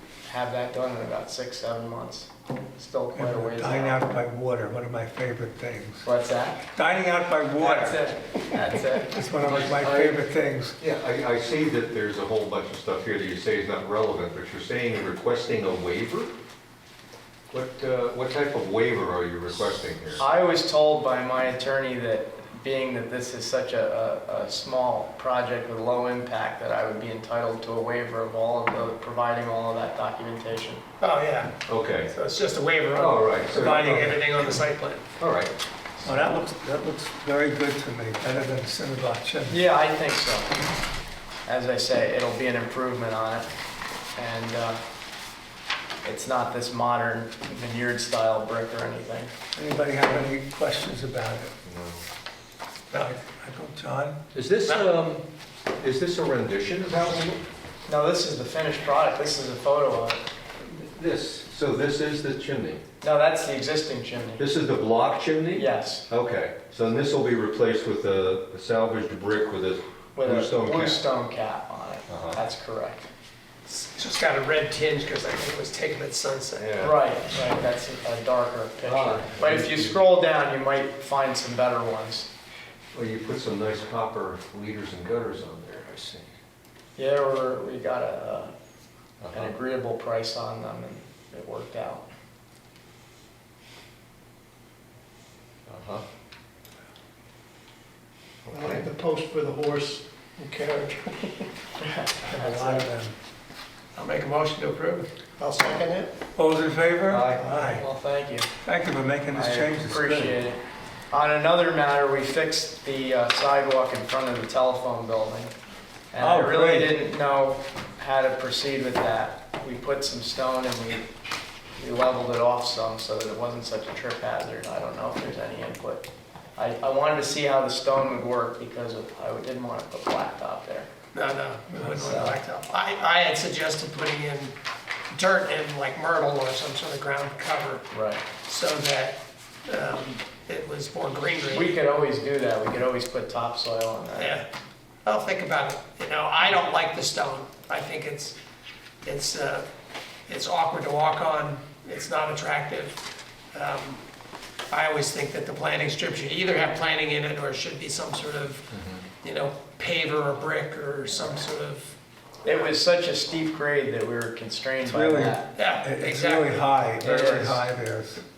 have that done in about six, seven months. Still quite a ways Dine out. out by water, one of my favorite things. What's that? Dining out by That's water, it, that's it. it's one of my favorite things. Yeah, I, I see that there's a whole bunch of stuff here that you say is not relevant, but you're saying you're requesting a waiver? What, uh, what type of waiver are you requesting here? I was told by my attorney that, being that this is such a, a, a small project with low impact, that I would be entitled to a waiver of all of the, providing all of that documentation. Oh, yeah, Okay, so it's just a waiver Oh, all of right, so, providing everything on the site plan. all right. Oh, that looks, that looks very good to me, better than Cinnabon. Yeah, I think so. As I say, it'll be an improvement on it. And uh, it's not this modern vineyard-style brick or anything. Anybody have any questions about it? No, I I go, John? Is this, um, is this a rendition of how we No, this is the finished product. This is a photo of it. This, so this is the chimney? No, that's the existing chimney. This is the block chimney? Yes, Okay, so this will be replaced with a a salvaged brick with a, with a Bluestone cap. blue stone cap on it. Uh-huh. That's correct. It's just got a red tinge because I think it was taken at sunset. Right, yeah. right, that's a darker picture. Ah. But if you scroll down, you might find some better ones. Well, you put some nice copper leaders and gutters on there, I see. Yeah, we're- we got a, uh, an Uh-huh. agreeable price on them and it worked out. Uh-huh. I like the post for the horse and carriage. A lot of them. I'll make a motion to approve. I'll second it. All those in favor? Aye. Well, thank you. Aye. Thank you for making I this change. It's good. appreciate it. On another matter, we fixed the uh, sidewalk in front of the telephone building. And I Oh, really great. didn't know how to proceed with that. We put some stone and we, we leveled it off some so that it wasn't such a trip hazard. I don't know if there's any input. I, I wanted to see how the stone would work because of, I didn't want to put blacktop there. No, no, we wouldn't want blacktop. I, I had suggested putting in dirt and like myrtle or some sort of ground cover Right. so that um, it was more green green. We could always do that. We could always put topsoil on that. Yeah, I'll think about it. You know, I don't like the stone. I think it's, it's, uh, it's awkward to walk on. It's not attractive. Um, I always think that the planting strip should either have planting in it or it should be some sort of, Mm-hmm. you know, paver or brick or some sort of, It was such a steep grade that we were constrained It's by really- that. yeah, It- It's really exactly. high, very is. high there.